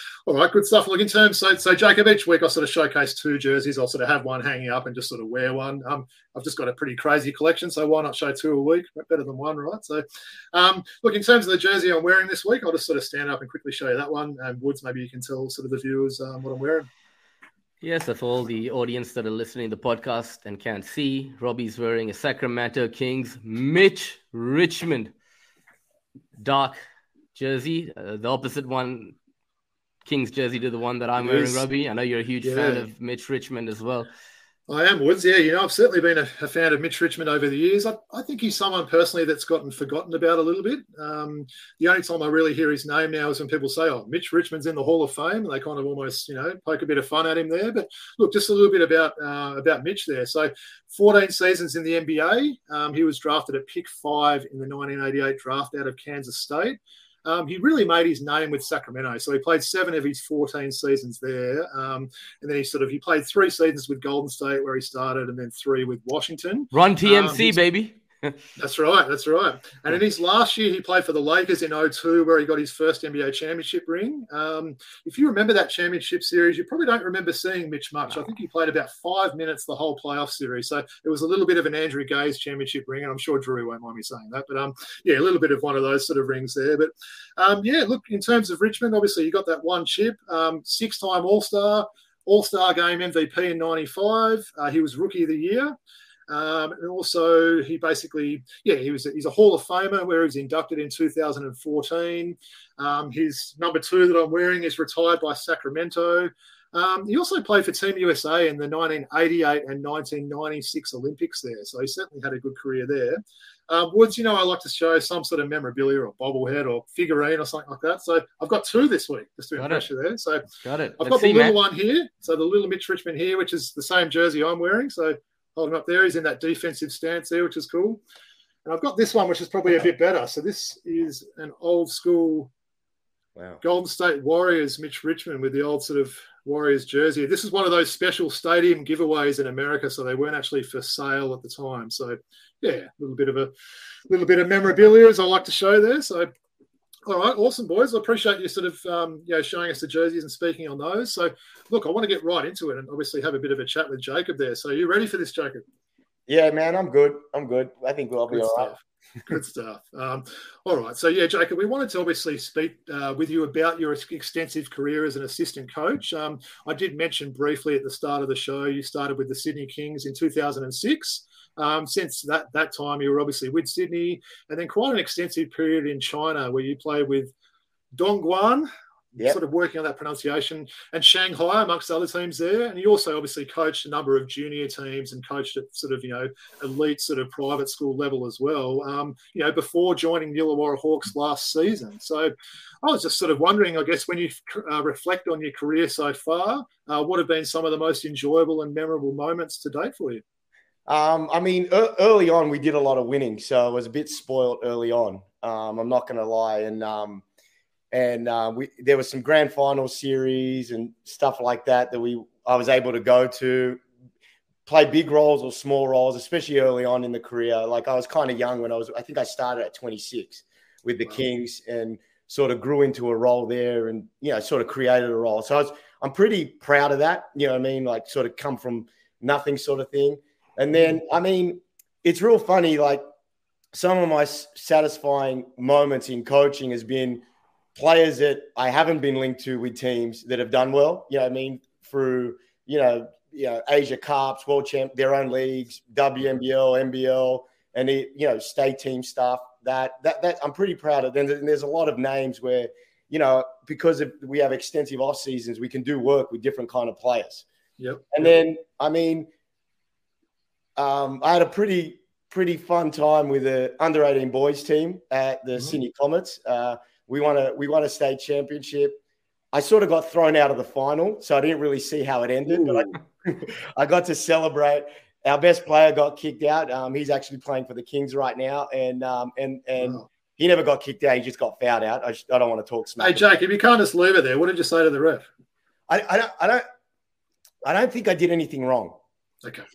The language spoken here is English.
all right, good stuff. Look in terms. So so Jacob, each week I sort of showcase two jerseys. I'll sort of have one hanging up and just sort of wear one. Um, I've just got a pretty crazy collection, so why not show two a week? Better than one, right? So, um, look in terms of the jersey I'm wearing this week, I'll just sort of stand up and quickly show you that one. And Woods, maybe you can tell sort of the viewers um, what I'm wearing. Yes, for all the audience that are listening to the podcast and can't see, Robbie's wearing a Sacramento Kings Mitch Richmond dark jersey, uh, the opposite one, Kings jersey to the one that I'm wearing, Robbie. I know you're a huge yeah. fan of Mitch Richmond as well. I am Woods. Yeah, you know, I've certainly been a, a, fan of Mitch Richmond over the years. I, I, think he's someone personally that's gotten forgotten about a little bit. Um, the only time I really hear his name now is when people say, "Oh, Mitch Richmond's in the Hall of Fame," and they kind of almost, you know, poke a bit of fun at him there. But look, just a little bit about uh, about Mitch there. So, 14 seasons in the NBA. Um, he was drafted at pick five in the 1988 draft out of Kansas State. Um, he really made his name with Sacramento. So he played seven of his 14 seasons there. Um, and then he sort of, he played three seasons with Golden State where he started and then three with Washington. Run TMC, um, baby that's right. That's right. And in his last year, he played for the Lakers in 02, where he got his first NBA championship ring. Um, if you remember that championship series, you probably don't remember seeing Mitch much. I think he played about five minutes the whole playoff series. So it was a little bit of an Andrew Gaze championship ring. And I'm sure Drew won't mind me saying that. But um, yeah, a little bit of one of those sort of rings there. But um, yeah, look, in terms of Richmond, obviously, you got that one chip, um, six time All Star, All Star game MVP in 95. Uh, he was Rookie of the Year. Um, and also, he basically, yeah, he was he's a Hall of Famer where he was inducted in 2014. Um, his number two that I'm wearing is retired by Sacramento. Um, he also played for Team USA in the 1988 and 1996 Olympics there, so he certainly had a good career there. Um, Woods, you know, I like to show some sort of memorabilia or bobblehead or figurine or something like that. So I've got two this week just to impress you there. So got it. I've Let's got the see, little man. one here. So the little Mitch Richmond here, which is the same jersey I'm wearing. So holding up there. He's in that defensive stance there, which is cool. And I've got this one, which is probably a bit better. So this is an old school wow. Golden State Warriors, Mitch Richmond, with the old sort of Warriors jersey. This is one of those special stadium giveaways in America, so they weren't actually for sale at the time. So yeah, a little bit of a little bit of memorabilia as I like to show there. So all right, awesome, boys. I appreciate you sort of um, you know showing us the jerseys and speaking on those. So, look, I want to get right into it and obviously have a bit of a chat with Jacob there. So, you ready for this, Jacob? Yeah, man, I'm good. I'm good. I think we'll be good all stuff. right. Good stuff. Um, all right. So, yeah, Jacob, we wanted to obviously speak uh, with you about your extensive career as an assistant coach. Um, I did mention briefly at the start of the show you started with the Sydney Kings in 2006. Um, since that that time, you were obviously with Sydney, and then quite an extensive period in China where you played with Dongguan. yep. sort of working on that pronunciation, and Shanghai amongst other teams there. And you also obviously coached a number of junior teams and coached at sort of you know elite sort of private school level as well. Um, you know before joining the Illawarra Hawks last season. So I was just sort of wondering, I guess, when you uh, reflect on your career so far, uh, what have been some of the most enjoyable and memorable moments to date for you? Um, I mean, early on, we did a lot of winning, so I was a bit spoiled early on. Um, I'm not going to lie, and um, and uh, we there was some grand final series and stuff like that that we I was able to go to, play big roles or small roles, especially early on in the career. Like I was kind of young when I was, I think I started at 26 with the wow. Kings and sort of grew into a role there, and you know, sort of created a role. So I was, I'm pretty proud of that. You know, I mean, like sort of come from nothing, sort of thing. And then, I mean, it's real funny. Like some of my satisfying moments in coaching has been players that I haven't been linked to with teams that have done well. You know, I mean, through you know, you know, Asia Cups, World Champ, their own leagues, WNBL, NBL, and the, you know, state team stuff. That that that I'm pretty proud of. And there's a lot of names where you know because of, we have extensive off seasons, we can do work with different kind of players. Yep. And then I mean, um, I had a pretty pretty fun time with the under 18 boys team at the mm-hmm. Sydney Comets. Uh, we won a we won a state championship. I sort of got thrown out of the final, so I didn't really see how it ended. Ooh. But I, I, got to celebrate. Our best player got kicked out. Um, he's actually playing for the Kings right now, and um, and and. Wow. He never got kicked out. He just got fouled out. I, I don't want to talk smack. Hey, Jake, if you can't just leave it there, what did you say to the ref? I, I don't. I don't. I don't think I did anything wrong. Okay.